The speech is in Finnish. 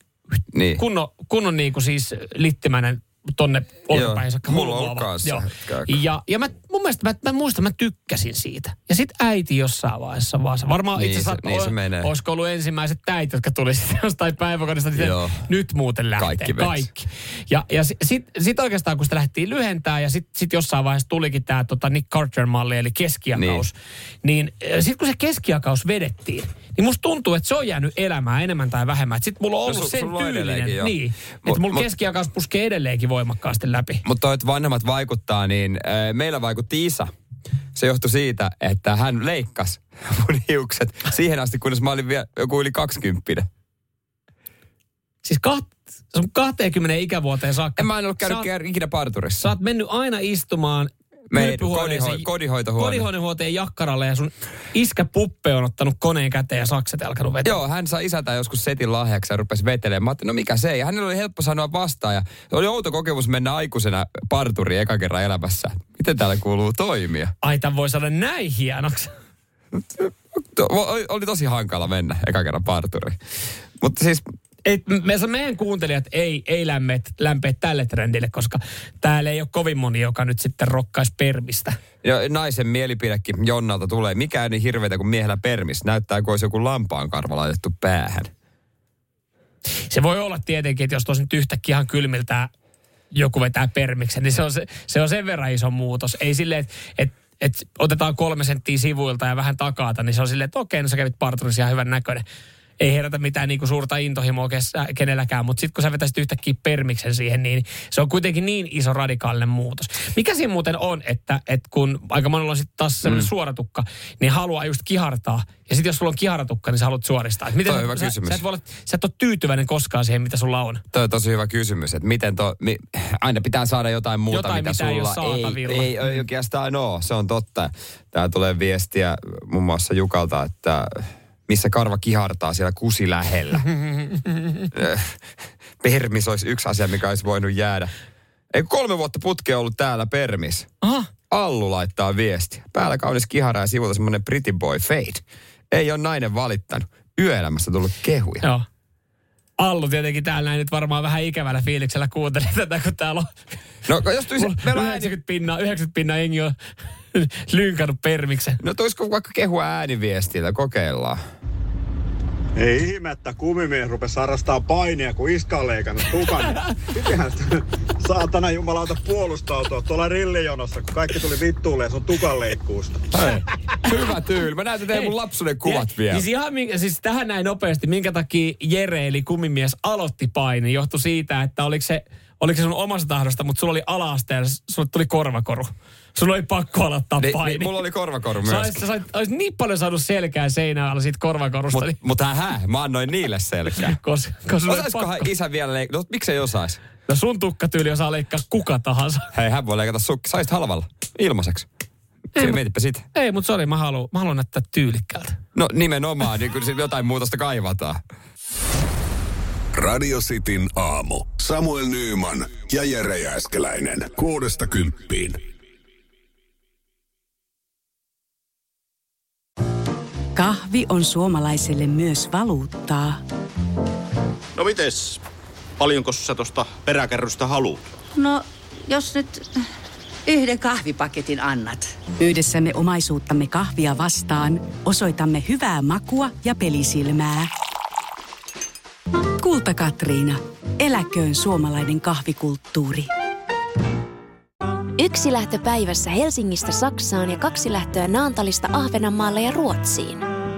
Niin. kunnon, kunnon niin kuin siis littimäinen tonne olkapäin saakka. mulla hulluava. on kanssa Joo. hetken aikaa. Ja, ja mä, mun mielestä, mä, mä muistan, mä tykkäsin siitä. Ja sit äiti jossain vaiheessa vaan, se- varmaan Niin itse se- asiassa, niin se ol- menee. olisiko ollut ensimmäiset täit, jotka tuli sitten jostain päiväkodista, että Joo. nyt muuten lähtee. Kaikki veks. Kaikki. Ja, ja sit, sit, sit, oikeastaan, kun sitä lähdettiin lyhentää ja sit, sit jossain vaiheessa tulikin tämä tota Nick Carter-malli, eli keskiakaus, niin, niin sitten kun se keskiakaus vedettiin, niin musta tuntuu, että se on jäänyt elämään enemmän tai vähemmän. Sitten mulla on No ollut su- sen sulla on edelleenkin, joo. tyylinen. Niin, Mut- että mulla mut- keskiakaus puskee edelleenkin voimakkaasti läpi. Mutta toi, että vanhemmat vaikuttaa, niin äh, meillä vaikutti isä. Se johtui siitä, että hän leikkasi mun hiukset siihen asti, kunnes mä olin vielä joku yli kaksikymppinen. Siis kaht, sun 20 ikävuoteen saakka. En mä en ollut käynyt sä oot- ker- ikinä Sä parturissa. oot mennyt aina istumaan Meidän kylpyhuoneeseen- kodinhoi- kodinhoitohuone. kodinhoitohuoneen jakkaralle ja sun iskä Puppe on ottanut koneen käteen ja sakset alkanut vetää. Joo, hän sai isältä joskus setin lahjaksi ja rupesi vetelemään. Mä ajattelin, no mikä se ei. Hänellä oli helppo sanoa vastaan ja oli outo kokemus mennä aikuisena parturiin eka kerran elämässä. Miten täällä kuuluu toimia? Ai tämän voi saada näin hienoksi. To- o- Oli tosi hankala mennä eka kerran parturiin. Mutta siis Et me, se meidän kuuntelijat ei, ei lämpeä, lämpeä tälle trendille, koska täällä ei ole kovin moni, joka nyt sitten rokkaisi permistä. Ja naisen mielipidekin Jonnalta tulee. Mikä ei niin hirveätä kuin miehellä permis. Näyttää kuin olisi joku lampaan karva laitettu päähän. Se voi olla tietenkin, että jos tosin nyt yhtäkkiä ihan kylmiltään joku vetää permiksen, niin se on, se, se on sen verran iso muutos. Ei silleen, että et, et otetaan kolme senttiä sivuilta ja vähän takaata, niin se on silleen, että okei, no sä kävit parturissa ihan hyvän näköinen. Ei herätä mitään niin kuin suurta intohimoa kesä, kenelläkään, mutta sitten kun sä vetäisit yhtäkkiä permiksen siihen, niin se on kuitenkin niin iso radikaalinen muutos. Mikä siinä muuten on, että, että kun aika monella on sitten taas sellainen mm. suoratukka, niin haluaa just kihartaa. Ja sitten jos sulla on kiharatukka, niin sä haluat suoristaa. Et Miten Toi on sä- hyvä sä, kysymys. Sä et, voi olla, sä et ole tyytyväinen koskaan siihen, mitä sulla on. Toi on tosi hyvä kysymys, että miten to, mi, aina pitää saada jotain muuta, Jotain, mitä, mitä ei ole sulla ei, saatavilla. Mm. ei, ei oikeastaan ole. Se on totta. Tää tulee viestiä muun muassa Jukalta, että missä karva kihartaa siellä kusi lähellä. Eh, permis olisi yksi asia, mikä olisi voinut jäädä. Ei kun kolme vuotta putkea ollut täällä permis. Aha. Allu laittaa viesti. Päällä kaunis kihara ja sivulta semmonen pretty boy fade. Ei ole nainen valittanut. Yöelämässä tullut kehuja. Joo. Allu tietenkin täällä näin nyt varmaan vähän ikävällä fiiliksellä kuuntelee tätä, kun täällä on No jos tulisi, meillä on ääni, 90 pinnaa, 90 pinnaa engi on lynkannut permiksen. No tulisiko vaikka kehua ääniviestillä, kokeillaan. Ei ihme, että kumimies rupesi harrastaa painia, kun iska on leikannut tukan. Mitenhän sitä- saatana jumalauta puolustautua tuolla rillijonossa, kun kaikki tuli vittuulle sun tukan leikkuusta. Hyvä tyyli. Mä näytän teidän mun lapsuuden kuvat Ja- vielä. Siis, ihan, minkä- siis tähän näin nopeasti, minkä takia Jere eli kumimies aloitti paini, johtui siitä, että oliko se, oliko se sun omasta tahdosta, mutta sulla oli ala-asteella, sulla tuli korvakoru. Sulla oli pakko aloittaa Ni, paini. ni, Niin, mulla oli korvakoru Sä olisit, myös. sä sait- olisit niin paljon saanut selkää seinään alla siitä korvakorusta, Mutta mut, niin, mut hä, mä annoin niille selkää. koska, koska sulla oli Osaiskohan pakko. isä vielä leikata? No, miksei osais? No sun tukkatyyli osaa leikkaa kuka tahansa. Hei, hän voi leikata sukki. Saisit halvalla. Ilmaiseksi. Ei, mietipä sitä. Ei, mutta sori, mä haluan, mä haluan näyttää tyylikkäältä. No nimenomaan, niin kyllä siinä jotain muutosta kaivataan. Radio Cityn aamu. Samuel Nyyman ja Jere Jääskeläinen. Kuudesta kymppiin. Kahvi on suomalaiselle myös valuuttaa. No mites? Paljonko sä tosta peräkärrystä haluut? No, jos nyt yhden kahvipaketin annat. Yhdessämme omaisuuttamme kahvia vastaan osoitamme hyvää makua ja pelisilmää. Kulta Katriina. Eläköön suomalainen kahvikulttuuri. Yksi lähtö päivässä Helsingistä Saksaan ja kaksi lähtöä Naantalista Ahvenanmaalle ja Ruotsiin.